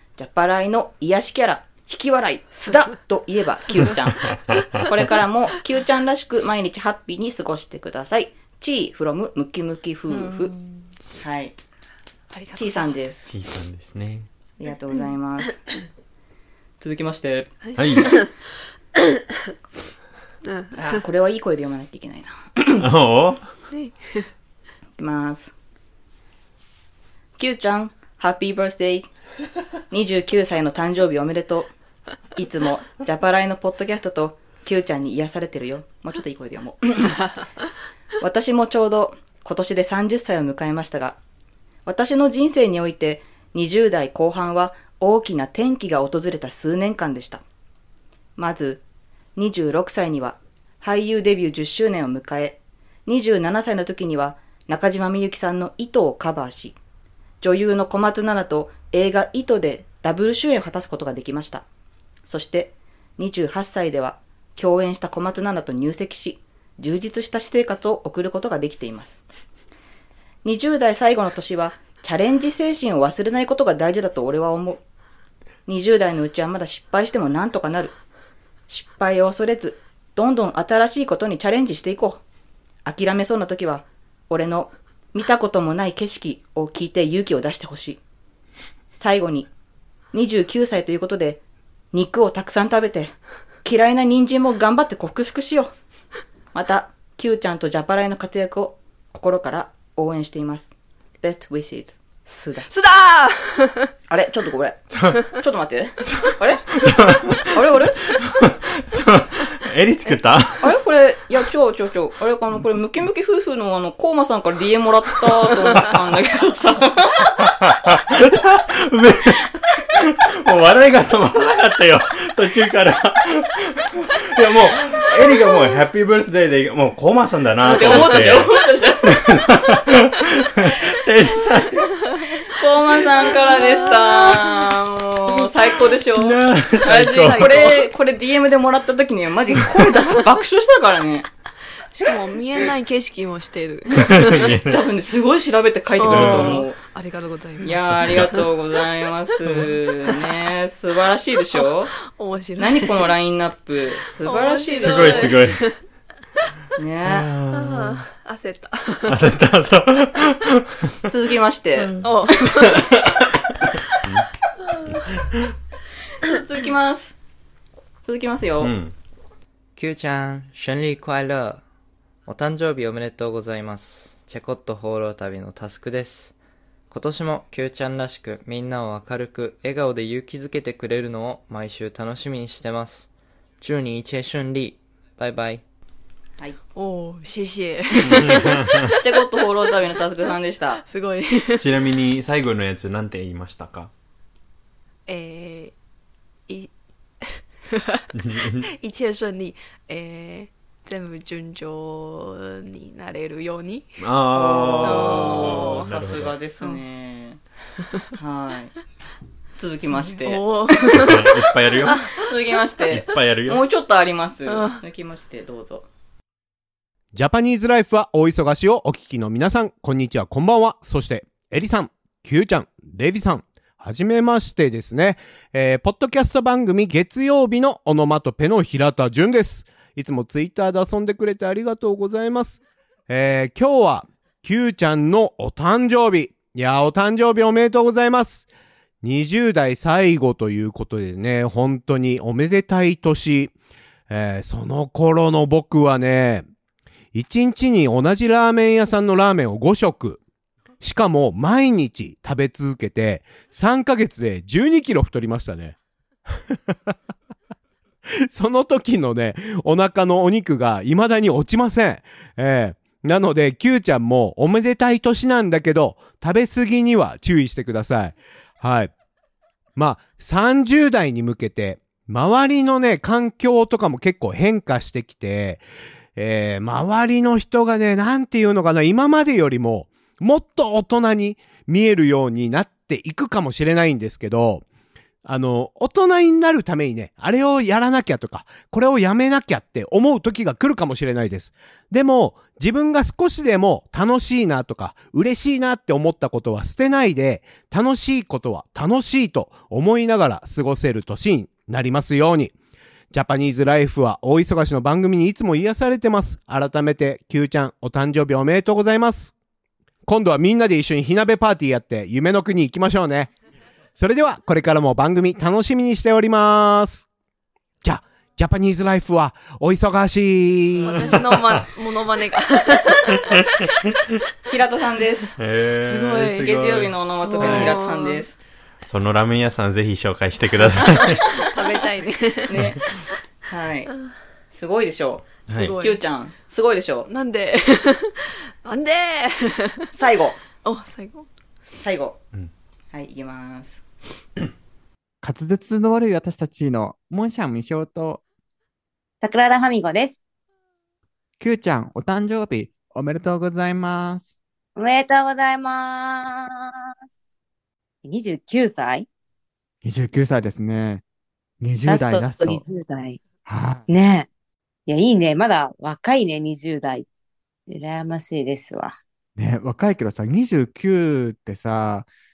ジャパライの癒しキャラ、引き笑い、須田といえば Q ちゃん。これからも Q ちゃんらしく毎日ハッピーに過ごしてください。チーフロムムキムキ夫婦。はい。ありがとチうございますーさんです。ちいさんですね。ありがとうございます。 続きまして。はい。うんあー、これはいい声で読まなきゃいけないな。おおねいきます。キューちゃん、ハッピーバースデー。29歳の誕生日おめでとう。いつも、ジャパライのポッドキャストと、キューちゃんに癒されてるよ。もうちょっといい声で読もう。私もちょうど、今年で30歳を迎えましたが、私の人生において、20代後半は大きな転機が訪れた数年間でした。まず、26歳には俳優デビュー10周年を迎え、27歳の時には中島みゆきさんの糸をカバーし、女優の小松菜奈と映画糸でダブル主演を果たすことができました。そして、28歳では共演した小松菜奈と入籍し、充実した私生活を送ることができています。20代最後の年は、チャレンジ精神を忘れないことが大事だと俺は思う。20代のうちはまだ失敗してもなんとかなる。失敗を恐れず、どんどん新しいことにチャレンジしていこう。諦めそうな時は、俺の見たこともない景色を聞いて勇気を出してほしい。最後に、29歳ということで、肉をたくさん食べて、嫌いな人参も頑張って克服しよう。また、Q ちゃんとジャパライの活躍を心から応援しています。Best wishes, すだ。すだあれちょっとこれ。 ちょっと待 って。あれあれあれエリ作ったあれこれ、いや、ちょ、ちょ、ちょ、あれかなこれ、ムキムキ夫婦のあの、コーマさんから DM もらったと思ったんだけど さ。もう笑いが止まらなかったよ。途中から。いやもう、エリがもうハッピーブルースデーで、もうコーマさんだなと思って。思天才コーマさんからでした。もう、最高でしょ。だなマ最ジ高。これ、これ DM でもらった時にはマジ声出して爆笑したからね。しかも見えない景色もしてる。 多分ね、すごい調べて書いてくれると思う。ありがとうございます。いやー、ありがとうございます。ね素晴らしいでしょ面白い。何このラインナップ。素晴らしいですしょごいすごい。ねああー焦った。ー焦った、そう。続きまして。お続きます。続きますよ。うん。 Q ちゃん、生日快乐。お誕生日おめでとうございます。チェコット放浪旅のタスクです。今年も Q ちゃんらしくみんなを明るく笑顔で勇気づけてくれるのを毎週楽しみにしてます。祝你一切顺利。バイバイ。おー、シェシェ。チェコット放浪旅のタスクさんでした。すごい。ちなみに最後のやつなんて言いましたか え ー、い、一切順利。えー、全部順調になれるように。あおーー。さすながるですね。はい。続きまして。ほおー、ど。いっぱいやるよ。いっ続きまして。ぱいやるもよ。うちょっとあります。うん続きまして、どうぞ。ジャパニーズライフは大忙しをお聞きの皆さん、こんにちは、こんばんは。そして、エリさん、キューちゃん、レディさん、はじめましてですね。えー、ポッドキャスト番組月曜日のオノマトペの平田純です。いつもツイッターで遊んでくれてありがとうございます。えー、今日は、キューちゃんのお誕生日。いやー、お誕生日おめでとうございます。20代最後ということでね、本当におめでたい年。えー、その頃の僕はね、一日に同じラーメン屋さんのラーメンを5食。しかも毎日食べ続けて、3ヶ月で12キロ太りましたね。 その時のね、お腹のお肉が未だに落ちません。ええなので、キューちゃんもおめでたい年なんだけど、食べ過ぎには注意してください。はい。まあ、30代に向けて、周りのね、環境とかも結構変化してきて、えー周りの人がね、なんていうのかな、今までよりも、もっと大人に見えるようになっていくかもしれないんですけど、あの、大人になるためにね、あれをやらなきゃとか、これをやめなきゃって思う時が来るかもしれないです。でも、自分が少しでも楽しいなとか、嬉しいなって思ったことは捨てないで、楽しいことは楽しいと思いながら過ごせる年になりますように。ジャパニーズライフは大忙しの番組にいつも癒されてます。改めて、Q ちゃん、お誕生日おめでとうございます。今度はみんなで一緒に火鍋パーティーやって、夢の国行きましょうね。それでは、これからも番組楽しみにしております。じゃ、ジャパニーズライフはお忙しい。私のま、 モノマネが。平田さんです。えーす月曜日。のオノマトペの平田さんです。そのラーメン屋さんぜひ紹介してください。食べたいね。ね。はい。すごいでしょはすごい。い Q ちゃん、すごいでしょなんで なんで 最後。お、最後。最後うん。はい、いきます。滑舌の悪い私たちのモンシャン無償と桜田ハミゴです。キューちゃんお誕生日おめでとうございます。おめでとうございます。29歳29歳ですね。20ラスト代とラスト。 20代。はいねえ。いや、いいね。まだ若いね、20代。羨ましいですわ。ね、若いけどさ、29ってさ、